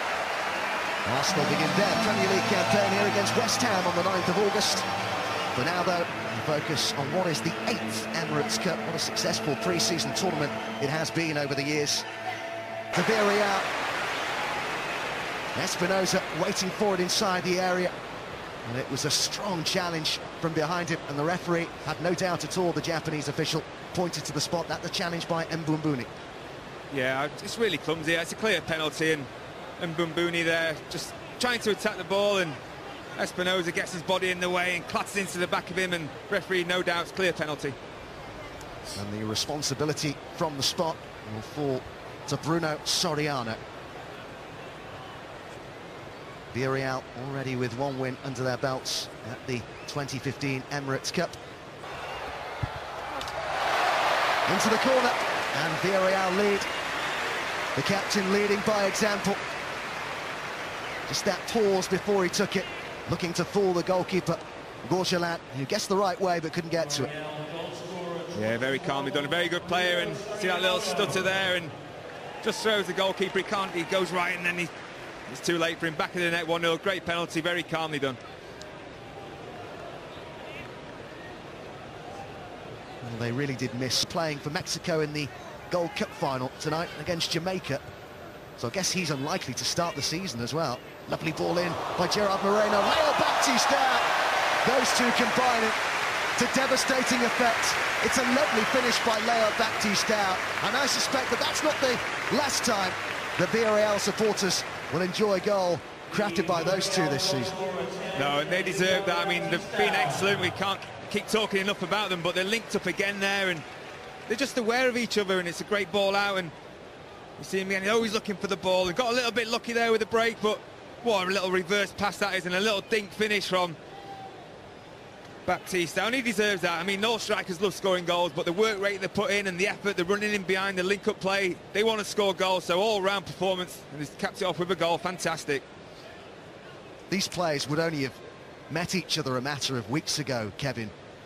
Arsenal begin their Premier League campaign here against West Ham on the 9th of August. For now, though, focus on what is the eighth Emirates Cup. What a successful pre-season tournament it has been over the years. The Villarreal. Espinosa waiting for it inside the area. And it was a strong challenge from behind him, and the referee had no doubt at all, the Japanese official pointed to the spot, that the challenge by Mbumbuni. Yeah, it's really clumsy. It's a clear penalty, and, and Bumbuni there just trying to attack the ball, and Espinosa gets his body in the way and clatters into the back of him, and referee, no doubt, clear penalty. And the responsibility from the spot will fall to Bruno Soriano. Villarreal already with one win under their belts at the 2015 Emirates Cup. Into the corner, and Villarreal lead. The captain leading by example. Just that pause before he took it, looking to fool the goalkeeper, Gorgelin, who guessed the right way but couldn't get to it. Yeah, very calmly done. A very good player, and see that little stutter there, and just throws the goalkeeper. He can't, he goes right, and then he, it's too late for him. Back of the net, 1-0. Great penalty, very calmly done. Well, they really did miss playing for Mexico in the Gold Cup final tonight against Jamaica. So I guess he's unlikely to start the season as well. Lovely ball in by Gerard Moreno. Leo Baptistão! Those two combining to devastating effect. It's a lovely finish by Leo Baptistão. And I suspect that that's not the last time the Villarreal supporters will enjoy a goal crafted by those two this season. No, they deserve that. I mean, they've been excellent. We can't keep talking enough about them, but they're linked up again there, and they're just aware of each other, and it's a great ball out, and you see him again, he's always looking for the ball, and got a little bit lucky there with the break, but what a little reverse pass that is, and a little dink finish from Baptistão, and he deserves that. I mean, no strikers love scoring goals, but the work rate they put in and the effort, the running in behind, the link-up play, they want to score goals, so all-round performance, and he's capped it off with a goal, fantastic. These players would only have met each other a matter of weeks ago, Kevin,